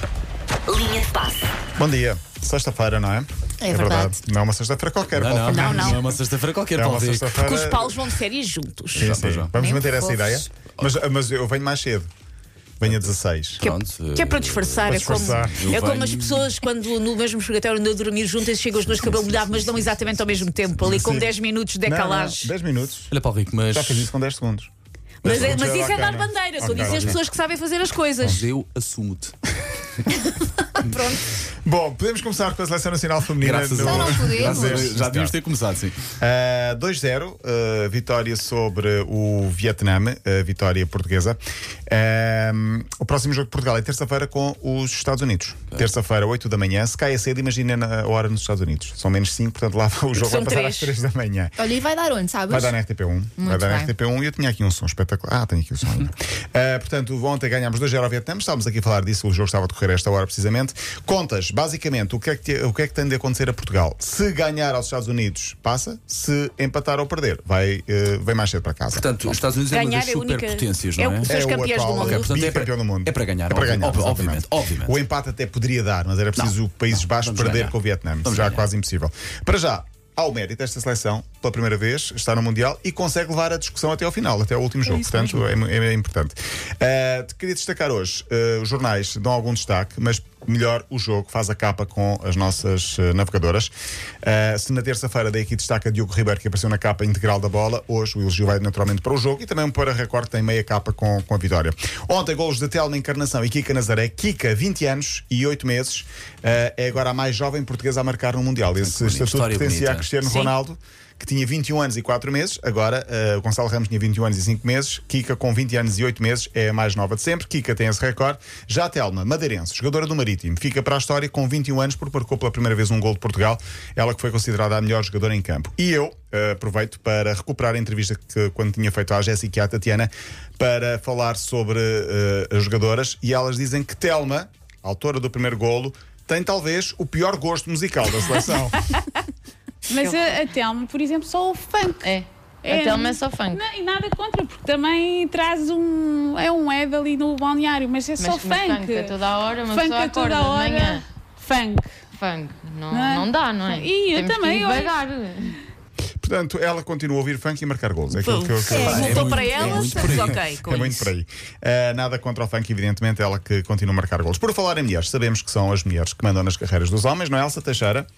Linha de passe. Bom dia, sexta-feira, não é? É verdade. Não é uma sexta-feira qualquer, Paulo não, Fernandes. não. é uma sexta-feira qualquer, É Paulo uma Rico. sexta-feira. Que os Paulos vão de férias juntos. Sim, Pois sim. não. Vamos Nem manter essa fofos. ideia. Mas, mas eu venho mais cedo. Venho a 16. Que é, Pronto, que é para eh, disfarçar, para é como, disfarçar. é Eu como venho- as pessoas quando no mesmo escritório andam a dormir juntas chegam os dois cabelo molhado, mas não exatamente ao mesmo tempo, ali com Sim. 10 minutos de Não, não, decalagem. 10 minutos. Olha, Paulo Rico, mas Já fiz isso com 10 segundos. Mas, é- Dez mas segundos isso é já dar ok, não? bandeira, Ok, estou a dizer as ok. pessoas que sabem fazer as coisas. eu assumo-te. Bom, podemos começar com a Seleção Nacional Feminina. Graças no- a não Deus. podemos. Graças a Deus. Já Sim, devíamos ter começado, sim. Uh, 2-0, uh, vitória sobre o Vietnã, uh, vitória portuguesa. Um, o próximo jogo de Portugal é terça-feira com os Estados Unidos. Terça-feira, 8 da manhã. Se cai a cedo, imagina na- a hora nos Estados Unidos. São menos 5, portanto lá o jogo vai São passar três. às 3 da manhã. Olha, e vai dar onde, sabes? Vai dar na RTP1. vai dar na bem. RTP1 e eu tinha aqui um som espetacular. Ah, tenho aqui o som ainda. Uh, portanto, ontem ganhámos 2 0 ao Vietnã. Estávamos aqui a falar disso, o jogo estava a decorrer a esta hora precisamente. Contas, basicamente, o que, é que, te- o que é que tem de acontecer a Portugal? Se ganhar aos Estados Unidos, passa. Se empatar ou perder, vai, uh, vem mais cedo para casa. Portanto, os Estados Unidos é uma Ganhar das é a única- superpotências, não é é? o que- são os o campeões atual do mundo. Ok, portanto, é para- bicampeão do mundo. é para ganhar, É para obvi- ganhar, obvi- obviamente, exatamente. obviamente. O empate até poderia dar, mas era preciso Não, o Países não, Baixos vamos perder ganhar. com o Vietnã. Vamos já é ganhar. quase impossível. Para já, ao mérito esta seleção, pela primeira vez, está no Mundial e consegue levar a discussão até ao final, até ao último jogo. Portanto, é, mu- é importante. Ah, te queria destacar hoje, ah, os jornais dão algum destaque, mas melhor o jogo faz a capa com as nossas ah, navegadoras. Ah, se na terça-feira daí aqui destaca Diogo Ribeiro, que apareceu na capa integral da bola, hoje o elogio vai naturalmente para o jogo e também para a Record, que tem meia capa com, com a vitória. Ontem, golos de Telma Encarnação e Kika Nazaré. Kika, 20 anos e 8 meses, ah, é agora a mais jovem portuguesa a marcar no Mundial. Esse bonito. estatuto História pertencia a bonita. Cristiano Sim. Ronaldo, que tinha 21 anos e 4 meses, agora eh, Gonçalo Ramos tinha 21 anos e 5 meses, Kika com 20 anos e 8 meses é a mais nova de sempre, Kika tem esse recorde. Já a Telma, madeirense, jogadora do Marítimo, fica para a história com 21 anos porque marcou pela primeira vez um gol de Portugal, ela que foi considerada a melhor jogadora em campo. E eu eh, aproveito para recuperar a entrevista que quando tinha feito à Jéssica e à Tatiana para falar sobre eh, as jogadoras e elas dizem que Telma, autora do primeiro golo, tem talvez o pior gosto musical da seleção. Mas a, a Telma, por exemplo, só o funk. É. É. A Telma é só funk. Na- E nada contra, porque também traz um. É um Ed ali no balneário, mas é só mas funk. funk a toda hora, uma Funk pessoa a toda acorda de hora. manhã. Funk. Funk. Não, Não é? não dá, não é? E eu Temos também Que ir hoje. devagar. Portanto, ela continua a ouvir funk e marcar gols. É aquilo que eu, que eu É, Voltou muito- para é elas, muito por estamos aí. ok com é muito isso. por aí. Ah, nada contra o funk, evidentemente, ela que continua a marcar gols. Por falar em mulheres, sabemos que são as mulheres que mandam nas carreiras dos homens, não é, Elsa Teixeira?